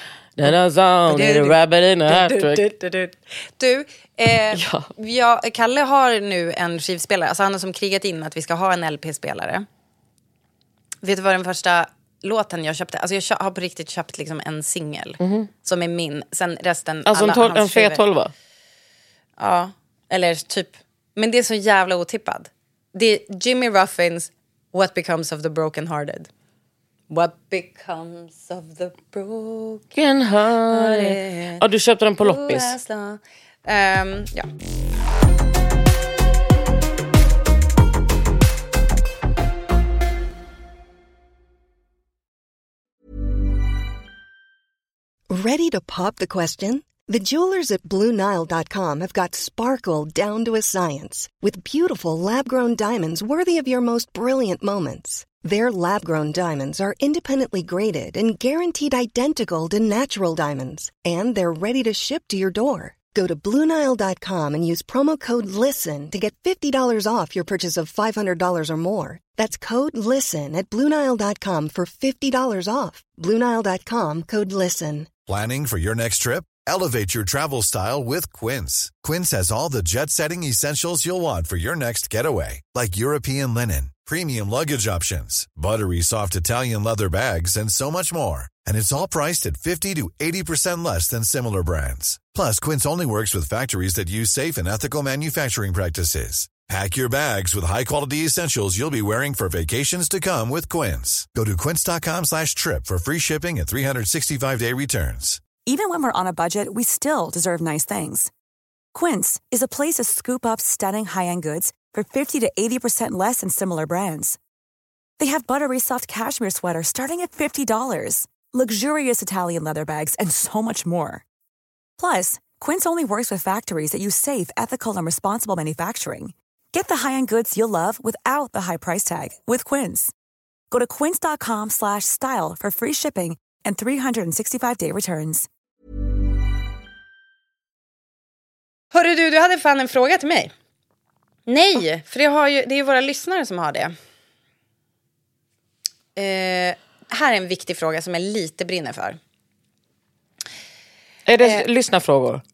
Den där sound, Du, alltså, är du, rabbit in a hat Du, trick. du, du, du. Du, eh, Ja. jag, Kalle har nu en skivspelare. Alltså han har som krigat in att vi ska ha en LP-spelare. Vet du vad den första låten jag köpte? Alltså jag kö- har på riktigt köpt liksom en singel som är min. Sen resten... Mhm. Alltså en, alla tol- hans en fet skivor. tolva. Ja, eller typ. Men det är så jävla otippad. Det är Jimmy Ruffins What becomes of the broken hearted. What becomes of the broken Fucking hurry. Ja, du köpte den på loppis. Ehm, ja. Ready to pop the question? The jewelers at BlueNile.com have got sparkle down to a science with beautiful lab grown diamonds worthy of your most brilliant moments. Their lab grown diamonds are independently graded and guaranteed identical to natural diamonds, and they're ready to ship to your door. Go to BlueNile.com and use promo code LISTEN to get $50 off your purchase of $500 or more. That's code LISTEN at BlueNile.com for $50 off. BlueNile.com code LISTEN. Planning for your next trip? Elevate your travel style with Quince. Quince has all the jet setting essentials you'll want for your next getaway, like European linen, premium luggage options, buttery soft Italian leather bags, and so much more. And it's all priced at 50 to 80% less than similar brands. Plus, Quince only works with factories that use safe and ethical manufacturing practices. Pack your bags with high-quality essentials you'll be wearing for vacations to come with Quince. Go to quince.com slash trip for free shipping and 365-day returns. Even when we're on a budget, we still deserve nice things. Quince is a place to scoop up stunning high-end goods for 50 to 80% less than similar brands. They have buttery soft cashmere sweaters starting at $50, luxurious Italian leather bags, and so much more. Plus, Quince only works with factories that use safe, ethical, and responsible manufacturing. Get the high-end goods you'll love without the high price tag with Quince. Go to quince.com/style slash style for free shipping and 365-day returns. Hörru du, du hade fan en fråga till mig. Nej, för det, har ju, det är ju våra lyssnare som har det. Eh, här är en viktig fråga som jag lite brinner för. Är Eh. det lyssnarfrågor?